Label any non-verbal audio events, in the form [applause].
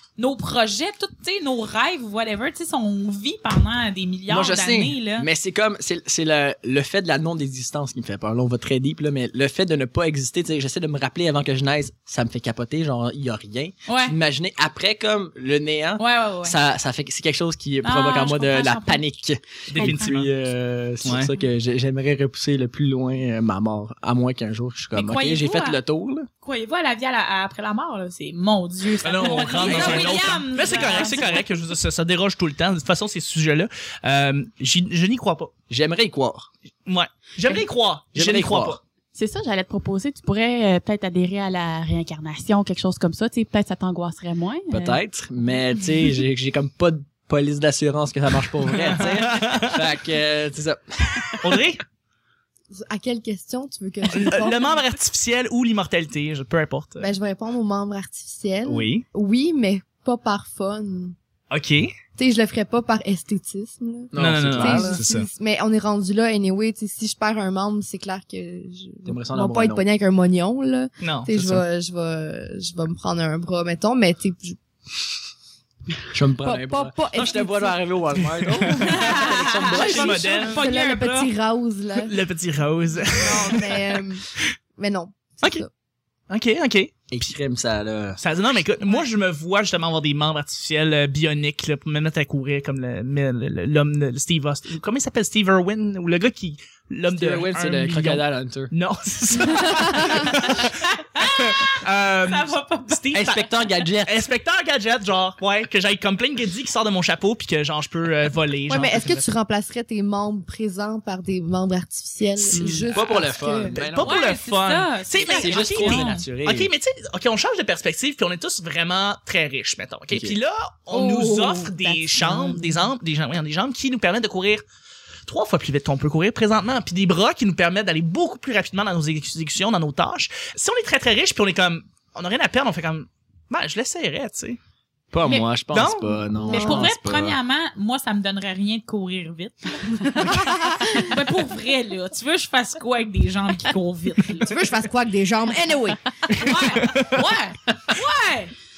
nos projets, tout, tu sais, nos rêves, whatever, tu sais, si on vit pendant des milliards Moi, je d'années, sais, là. Mais c'est comme, c'est c'est le, le fait de la non-existence qui me fait peur. Là, on va très deep, là, mais le fait de ne pas exister, tu sais, j'essaie de me rappeler avant que je naisse, ça me fait capoter, genre, il y a rien. Ouais. Puis Imaginez, après, comme, le néant, Ouais, ouais, ouais. ça, ça fait, c'est quelque chose qui Ah, provoque en je moi de comprends, je la comprends. panique. Définitivement. Puis, euh, c'est Ouais. pour ça que j'ai- j'aimerais repousser le plus loin euh, ma mort, à moins qu'un jour, je suis comme, Mais ok, j'ai croyez-vous fait à- le tour, là. Croyez-vous à la vie à la- à- après la mort, là? C'est, mon Dieu, ça Ah non, on rentre dans Robin un autre. Williams, Mais c'est euh, correct, c'est correct. Je veux dire, ça, ça déroge tout le temps. De toute façon, ces sujets-là, euh, j'y- je n'y crois pas. J'aimerais y croire. Ouais. J'aimerais y croire. Je J'aimerais n'y y crois croire. pas. C'est ça, j'allais te proposer. Tu pourrais euh, peut-être adhérer à la réincarnation, quelque chose comme ça. Tu sais, peut-être ça t'angoisserait moins. euh. Peut-être, mais tu sais, j'ai j'ai comme pas de police d'assurance que ça marche pour vrai, tu sais. [laughs] [laughs] fait que, euh, c'est ça. Audrey, À quelle question tu veux que je euh, [laughs] réponde? le membre artificiel ou l'immortalité, je- peu importe. Ben, je vais répondre au membre artificiel. Oui. Oui, mais pas par fun. OK. Tu sais, je le ferais pas par esthétisme. là. Non, non, c'est non, clair, là. Tu non. sais, Ah, c'est si- ça. Mais on est rendu là, anyway. Tu sais, si je perds un membre, c'est clair que je T'aimerais ça en on va avoir un pas être autre. pogné avec un mognon, là. Non. Tu sais, c'est je ça. vais, je vais, je vais me prendre un bras, mettons, mais tu sais, je- Je vais me prendre pas, un pas, bras. pas Non, je te vois esthétique. arriver au Walmart. Oh, Ah, je suis collection de bras. modèle. C'est là, Pogner un le petit rose, [laughs] là. Le petit rose. non, mais, euh, mais non. c'est Ok. ça. OK, OK. Et crime, ça, là. Ça dit non, mais écoute, moi, je me vois justement avoir des membres artificiels euh, bioniques là, pour me mettre à courir comme le- mais le- le- l'homme, de Steve Austin. Comment il s'appelle Steve Irwin ou le gars qui. L'homme de. Steve Irwin, c'est un le million. crocodile hunter. Non, [laughs] c'est ça. Euh, Ça va pas bien. Steve. Inspecteur Gadget. Inspecteur gadget, genre, ouais, que j'aille comme plein de gadgets qui sort de mon chapeau puis que genre je peux euh, voler. Ouais, genre, mais est-ce que tu ça. remplacerais tes membres présents par des membres artificiels? Si, juste Pas pour le parce fun. que- ben non. Pas pour le Ouais, c'est fun. ça. Tu sais, C'est- mais- C'est juste ok, trop mais- dénaturé. OK, mais tu sais, OK, on change de perspective puis on est tous vraiment très riches, mettons. OK, Ok. puis là, Oh, on nous offre des that's chambres, nice. des jambes, des jambes, voyons, des jambes qui nous permettent de courir trois fois plus vite qu'on peut courir présentement, puis des bras qui nous permettent d'aller beaucoup plus rapidement dans nos exécutions, dans nos tâches. Si on est très très riche puis on est comme on a rien à perdre, on fait comme ben, je l'essayerais, tu sais. Pas Mais- moi, je pense Non. pas, non. Mais je pour vrai, pense pas. premièrement, moi, ça me donnerait rien de courir vite. mais pour vrai, là, tu veux que je fasse quoi avec des jambes qui courent vite? là? Tu veux que je fasse quoi avec des jambes? Anyway! Ouais, ouais, ouais!